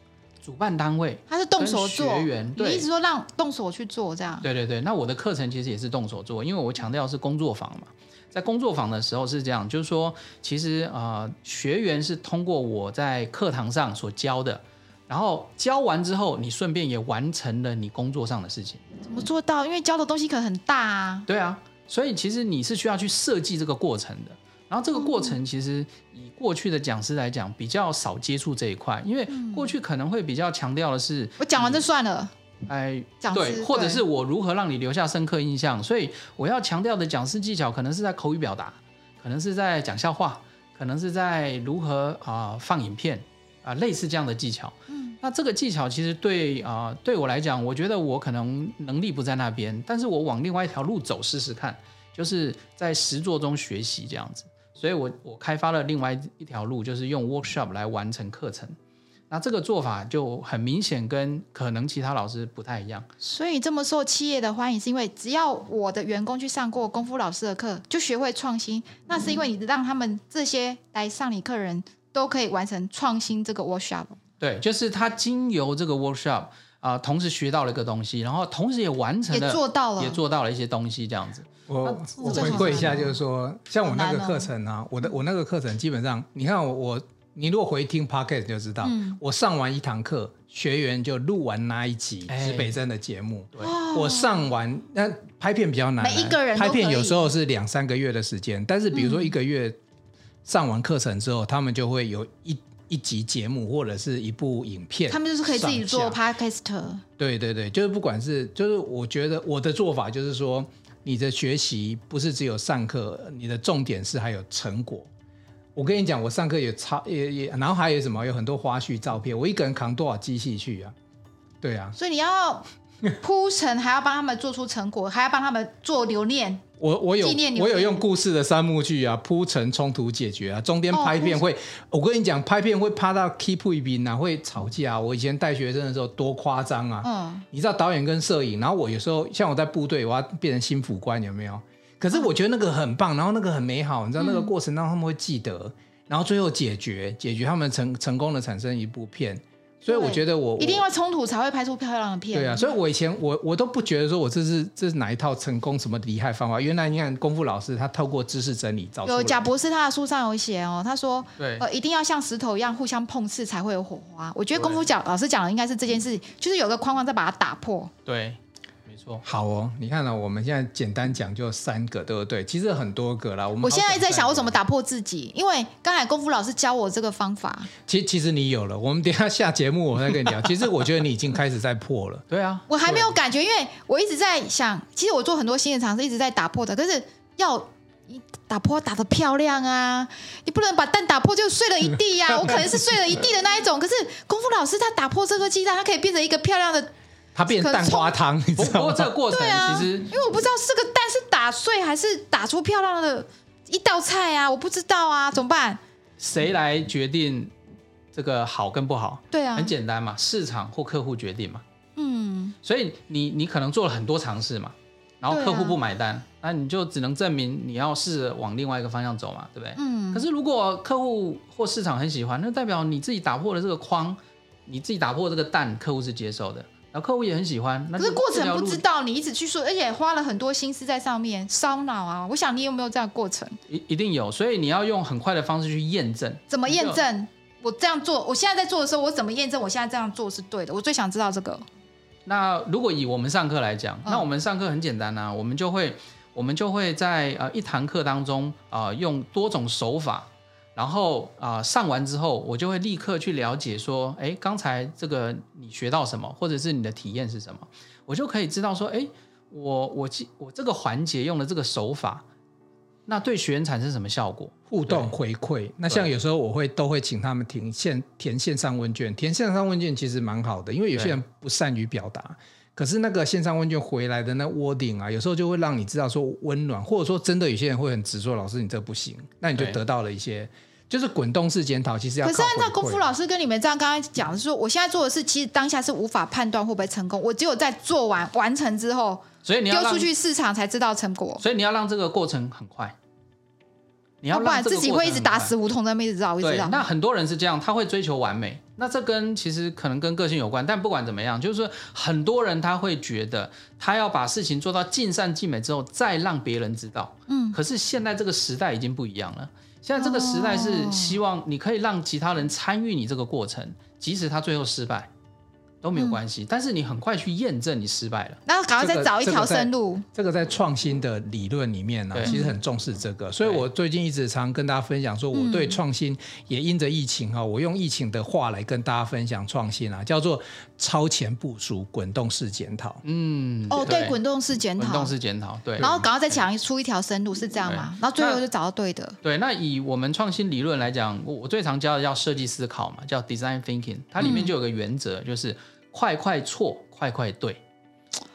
主办单位他是动手做，跟学员你对一直说让动手去做这样。对对对，那我的课程其实也是动手做，因为我强调是工作坊嘛。在工作坊的时候是这样，就是说，其实呃，学员是通过我在课堂上所教的，然后教完之后，你顺便也完成了你工作上的事情。怎么做到？因为教的东西可能很大啊。对啊，所以其实你是需要去设计这个过程的。然后这个过程其实以过去的讲师来讲，比较少接触这一块，因为过去可能会比较强调的是，我讲完就算了，哎，讲师对，或者是我如何让你留下深刻印象。所以我要强调的讲师技巧，可能是在口语表达，可能是在讲笑话，可能是在如何啊、放影片啊、类似这样的技巧。嗯，那这个技巧其实对啊、对我来讲，我觉得我可能能力不在那边，但是我往另外一条路走试试看，就是在实作中学习这样子。所以我我开发了另外一条路，就是用 workshop 来完成课程。那这个做法就很明显跟可能其他老师不太一样。所以这么受企业的欢迎，是因为只要我的员工去上过功夫老师的课，就学会创新。那是因为你让他们这些来上你课的人都可以完成创新这个 workshop。对，就是他经由这个 workshop 啊、同时学到了一个东西，然后同时也完成了，也做到了也做到了一些东西，这样子。我那我这回种馈一是下，难哦就是说，像我那个课程啊，我的我那个课程基本上，你看我我你如果回听 podcast 就知道，嗯我上完一堂课，学员就录完那一集哎指北针的节目。对我上完那拍片比较难啊，每一个人都拍片可以嗯有时候是两三个月的时间，但是比如说一个月上完课程之后，他们就会有一一集节目或者是一部影片，他们就是可以自己做上架 podcast，对对对，就是不管是就是我觉得我的做法就是说，你的学习不是只有上课，你的重点是还有成果。我跟你讲，我上课也超也也，然后还有什么有很多花絮照片，我一个人扛多少机器去啊？对啊，所以你要铺陈，还要帮他们做出成果，还要帮他们做留念。我我有纪念留我念有用故事的三幕剧啊，铺陈冲突解决啊，中间哦拍片会，我跟你讲，拍片会拍到 keep 一兵啊，会吵架、啊。我以前带学生的时候多夸张啊，嗯，你知道导演跟摄影，然后我有时候像我在部队，我要变成新辅官，有没有？可是我觉得那个很棒，然后那个很美好，你知道那个过程当中他们会记得，然后最后解决解决他们成成功的产生一部片，所以我对觉得我一定我要冲突才会拍出漂亮的片。对啊，所以我以前我我都不觉得说我这是这是哪一套成功什么厉害方法，原来你看功夫老师他透过知识整理找出有贾来，博士他的书上有写哦，他说，对呃，一定要像石头一样互相碰刺才会有火花。我觉得对功夫讲老师讲的应该是这件事，就是有个框框再把它打破。对，没错。好哦，你看了、我们现在简单讲就三个，对不对？其实很多个啦。我们我现在在想我怎么。么打破自己，因为刚才功夫老师教我这个方法，其其实你有了，我们等一下下节目我再跟你 聊。其实我觉得你已经开始在破了，对啊，我还没有感觉，因为我一直在想，其实我做很多新的尝试，一直在打破的，可是要。你打破打得漂亮啊！你不能把蛋打破就碎了一地呀、我可能是碎了一地的那一种，可是功夫老师他打破这个鸡蛋，它可以变成一个漂亮的它变蛋花汤，你不知不道过吗这？个过程对啊，其实因为我不知道这个蛋是打碎还是打出漂亮的一道菜啊，我不知道啊，怎么办？谁来决定这个好跟不好？对啊很，简单嘛，市场或客户决定嘛。嗯，所以你你可能做了很多尝试嘛，然后对啊客户不买单，那你就只能证明你要试着往另外一个方向走嘛，对不对？嗯。可是如果客户或市场很喜欢，那代表你自己打破了这个框，你自己打破这个蛋，客户是接受的，然后客户也很喜欢。那可就是过这程条不路知道，你一直去说，而且花了很多心思在上面，烧脑啊。我想你有没有这样的过程？一一定有，所以你要用很快的方式去验证。怎么验证？我这样做，我现在在做的时候，我怎么验证我现在这样做是对的？我最想知道这个。那如果以我们上课来讲，嗯那我们上课很简单啊，我们就会我们就会在呃一堂课当中啊、呃用多种手法，然后啊、呃上完之后，我就会立刻去了解说，哎，刚才这个你学到什么，或者是你的体验是什么，我就可以知道说，哎，我我记我这个环节用了这个手法，那对学员产生什么效果？互动回馈，那像有时候我会都会请他们填线填线上问卷，填线上问卷其实蛮好的，因为有些人不善于表达，可是那个线上问卷回来的那 wording 啊，有时候就会让你知道说温暖，或者说真的有些人会很直说，老师你这不行，那你就对得到了一些就是滚动式检讨，其实要可是靠按照回功馈夫老师跟你们这样刚刚讲的说，我现在做的事，其实当下是无法判断会不会成功，我只有在做完完成之后所以你要丢让出去市场才知道成果。所以你要让这个过程很快，你要哦要不让然这个自己过会程一直很打快死胡同在那边一直绕，一直对绕，。那很多人是这样，他会追求完美。那这跟其实可能跟个性有关，但不管怎么样，就是说很多人他会觉得他要把事情做到尽善尽美之后，再让别人知道。嗯，可是现在这个时代已经不一样了，现在这个时代是哦希望你可以让其他人参与你这个过程，即使他最后失败都嗯没有关系，但是你很快去验证你失败了。然后赶快再找一条生路。这个在创新的理论里面呢、对其实很重视这个，所以我最近一直常跟大家分享嗯说，我对创新也因着疫情哈、我用疫情的话来跟大家分享创新啊，叫做超前部署、滚动式检讨。嗯，哦，对，滚动式检滚讨动，式检讨，对，然后赶快再想出一条生路，是这样吗？然后最后就找到对的。对，那以我们创新理论来讲，我我最常教的叫设计思考嘛，叫 design thinking，它里面就有个原则，就是快快错，快快对，